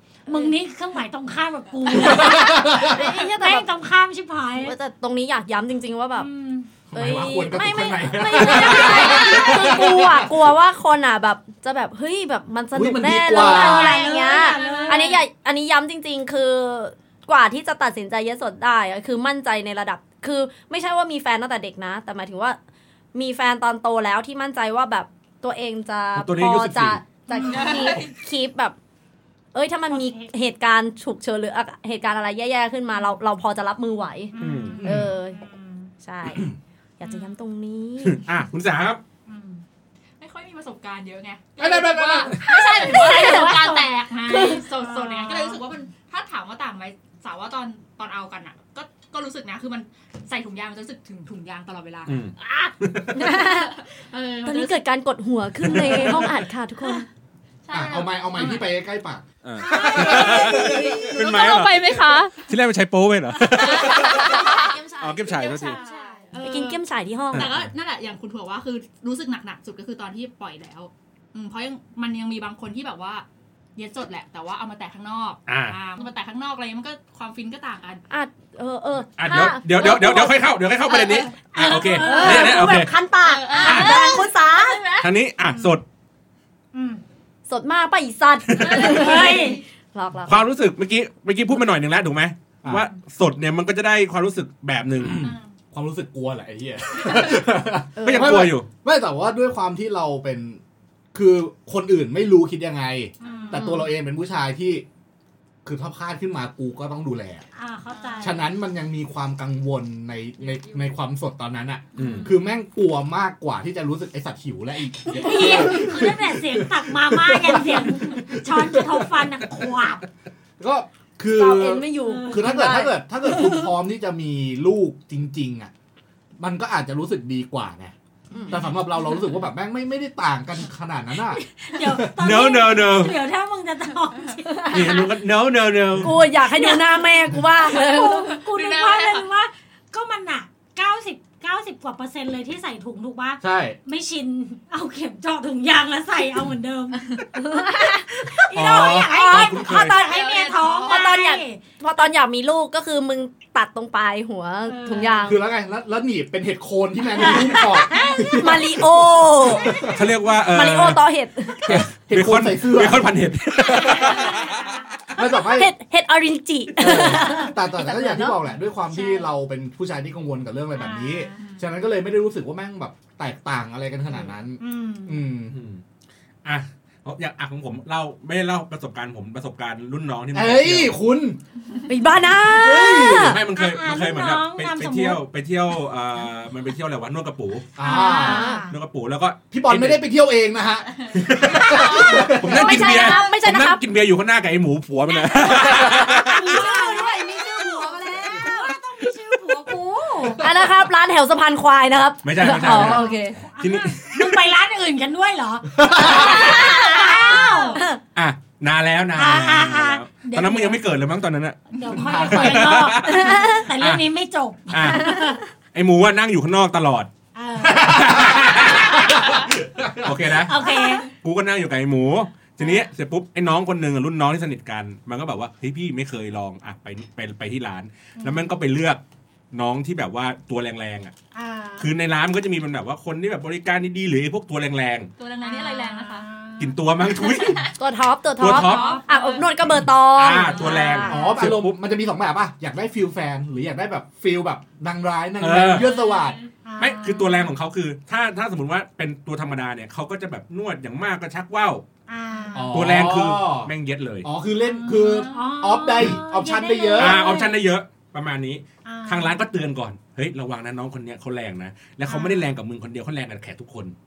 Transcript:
มึงนี่เครื่องหมายตรงข้ามกับกู ไอ้เหี้ยแต่ แม่ แบ ง บ ตรงข้ามชิบหาย ว่าแต่ตรงนี้อยากย้ำจริง ๆ ว่าแบบ อืม ทำเอ้ยวไมะควรกระตุก ไม่ไม่ ข้างใน ไม่ไม่ไม่คือกลัวกลัวว่าคนอะแบบจะแบบเฮ้ยแบบมันสนุ อุ๊ ก ยมันดี แน่ ก เล ว่า ยอะไรอย่างเงี้ย เอออั อันนี้อย่าอันนี้ย้ำจริง ๆ คือกว่าที่จะตัดสินใจเยสสดได้อะคือมั่นใจในระดับ คือไม่ใช่ว่ามีแฟนตั้งแต่เด็กนะ แต่หมายถึงว่า มีแฟนตอนโตแล้วที่มั่นใจว่าแบบตัวเองจะ ตัวนี้ พ อายุ อจะ สิ จะ บสี่ คีปคีปแบบ เอ้ยถ้ามันมีเหตุการณ์ฉุกเฉินหรือเหตุการณ์อะไรแย่ๆขึ้นมาเราเราพอจะรับมือไหว อืม เออ ใช่ อยากจะย้ำตรงนี้ อ่ะคุณสาครับ ไม่ค่อยมีประสบการณ์เยอะไง ไม่ไม่ไม่ไม่ ว่าไม่ใช่ไม่ใช่ประสบการณ์แตกไงโซนๆอย่างนั้นก็เลยรู้สึกว่ามันถ้าถามว่าต่างไหมสาวว่าตอนตอนเอากันอ่ะ ก็ก็รู้สึกนะคือมันใส่ถุงยางมันจะรู้สึกถึงถุงยางตลอดเวลา อืม อ่ะเออ ต มั อนน จะ นี้ รู้สึก เกิดการกดหัวขึ้นในห้องอัดค่ะทุกคน ใช่ อ่ะเอาไม้เอาไม้ที่ไปใกล้ๆปาก เออ เป็ แล้ น ว ไม้ ก็ เหรอ เราไปไหมคะ ที่แรกมันใช้โป้เว้ยเหรอ อ๋อเก็บฉาย เก็ ซะ บ ที ฉายเออ ไปกินเกี๊ยมฉายที่ห้อง แต่ก็นั่นแหละอย่างคุณถั่วว่าคือรู้สึกหนักๆสุดก็คือตอนที่ปล่อยแล้วอืมเพราะยังมันยังมีบางคนที่แบบว่าเย็นสดแหละ แต่ว่าเอามาแตะข้างนอก อ่า อ่ามาแตะข้างนอกอะไรมันก็ความฟินก็ต่างกัน เออเออ อ่ะเดี๋ยว ถ้า เดี๋ยวเดี๋ยวเดี๋ยวเดี๋ยวค่อยเข้าเดี๋ยวค่อยเข้าประเด็นนี้อ่ะโอเค เออ เนี่ยเนี่ยโอ แบ เค บคันปาก เออเออ อ่ะเดินคุณสา ทางนี้อ่ะสด อืม สดมากป่ะอีสัตว์ เฮ้ย หลอกหลอก ความรู้สึกเมื่อกี้เมื่อกี้พูดมาหน่อยหนึ่งแล้วถูกไหม อ่ะ ว่าสดเนี่ยมันก็จะได้ความรู้สึกแบบหนึ่ง ความรู้สึกกลัวแหละไอ้เหี้ย ก็ยังกลัวอยู่ ไม่แต่ว่าด้วยความที่เราเป็นคือคนอื่นไม่รู้คิดยังไง อืม แต่ตัวเราเองเป็นผู้ชายที่ คือถ้าพลาดขึ้นมากูก็ต้องดูแล อ่าเข้าใจ ฉะนั้นมันยังมีความกังวลในในในความสดตอนนั้นอะ อืม คือแม่งกลัวมากกว่าที่จะรู้สึกไอสัตว์หิวและอีก เหี้ยคือตั้งแต่เสียงตักมาม่ายันเสี ยงช้อนที่เขาฟันอะขวาบ ก็คือ สาวเอ็นไม่อยู่ คือถ้าเกิดถ้าเกิดถ้าเกิดคุณพร้อมที่จะมีลูกจริง ๆอะมันก็อาจจะรู้สึกดีกว่าไง อืม แต่สำหรับเราเรารู้สึกว่าแบบแม่งไม่ไม่ได้ต่างกันขนาดนั้นอะ เดี๋ยวตอน no นี้ no no เดี๋ยวถ้ามึงจะต อบ นี่มันก็ no no no กูอยากให้ดูหน้าแม่กูบ้างเลย กูกูนึกว่าเลยนึกว่า ก็มันอะเก้าสิบเก้าสิบกว่าเปอร์เซ็นต์เลยที่ใส่ถุงถูกปะ ใช่ ไม่ชิน เอาเข็มเจาะถุงยางแล้วใส่เอาเหมือนเดิมอี อ๋อ เราอยากให้ อ๋อ เมีย คุ้นเค พอย ตอนให้เมียท้อง พอตอนอยาก ไง พอตอนอยากมีลูกก็คือมึงตัดตรงปลายหัว เออ ถุงยาง คือแล้วไงแล้วแล้วหนีบเป็นเห็ดโคนที่แม่ งมีลูกกอด มาริโอ เขาเรียกว่าเออ มาริโอต่อเห็ด เห็ดโคนใส่เสื้อ เบคอนพันเห็ด ไม่แต่ไม่ เห็ดเห็ดออรินจิ เออแต่แต่แต่ก็อย่างที่บอกแหละ ด้วยความที่เราเป็นผู้ชายที่กังวลกับเรื่องอะไรแบบนี้ ฉะนั้นก็เลยไม่ได้รู้สึกว่าแม่งแบบแตกต่างอะไรกันขนาดนั้น อืม อืม อืมอ่ะเอาอยากอ่ะของผมเล่าไม่ได้เล่าประสบการณ์ผมประสบการณ์รุ่นน้องที่มัน เอ้ย เที่ยว คุณ ไอ้บ้านะ ไม่มันเคยมันเคยเหมือนแบบไป อ่ะรุ่นไปน้องนามสมมุติ เที่ยวไปเที่ยวเอ่อมันไปเที่ยวอะไรวะนวดกระปู อ่า นวดกระปูแล้วก็ พี่บอลไม่ได้ไปเที่ยวเองนะฮะ ผมนั่งกินเบียร์ ไม่ใช่นะผมครับไม่ใช่นะครับ นั่งกินเบียร์อยู่ข้างหน้ากับไอ้หมูผัวมันนะ มีชื่อด้วยมีชื่อผัวมาแล้ว ต้องมีชื่อผัวกู อันนะครับ ร้านแถวสะพานควายนะครับ ไม่ใช่ไม่ใช่ อ๋อ ไม่ใช่ โอเค ทีนี้ มึงไปร้านอื่นกันด้วยเหรอ อ่ะ นานแล้วนาน อ่า แล้ว อ่าน านแล้ว เดี๋ยว ตอนนั้นมึงยังไม่เกิดเลยมั้งตอนนั้นอะ เดี๋ยวค่อยคุยกันนอกแต่เรื่องนี้ไม่จบ อ่ะไอหมูว่านั่งอยู่ข้างนอกตลอด เออ โอเคนะ โอเค กูก็นั่งอยู่กับไอ้หมู ทีนี้เสร็จปุ๊บไอ้น้องคนหนึ่งอะรุ่นน้องที่สนิทกัน มันก็แบบว่าเฮ้ยพี่ไม่เคยลองอ่ะไปไปไปที่ร้าน แล้วมันก็ไปเลือกน้องที่แบบว่าตัวแรงๆอ่ะ อ่า คือในร้านมันก็จะมีเป็นแบบว่าคนที่แบบบริการดีๆหรือไอ้พวกตัวแรง ตัวแรงๆนี่อะไรแรงนะคะ ๆกินตัวมั้งทุย ตัวท็อปตัว ตั ท็อ ว ป ท็อป อ่ะอบนวดกระเบอร์ตอง อ่าตัวแรง อ๋ออารมณ์มันจะมีสองแบบป่ะ อยากได้ฟิลแฟน หรืออยากได้แบบฟิลแบบนางร้ายนางแม เอ ว อ ยศสวัสด ไม่คือตัวแรงของเขาคือ ถ้าถ้าสมมติว่าเป็นตัวธรรมดาเนี่ยเขาก็จะแบบนวดอย่างมากก็ชักว่าว อ่า ตัวแรงคือแม่งเย็ดเลย อ๋อคือเล่นคือ ออฟได้ออปชั่นได้เยะ อ่าออปชั่นได้เยอะประมาณนี้ อ่ ทางร้านก็เตือนก่อน เฮ้ยระวังนะน้องคนเนี้ยเขาแรงนะ แล้วเขาไม่ได้แรงกับมึงคนเดียวเขาแรงกับแขกทุกคน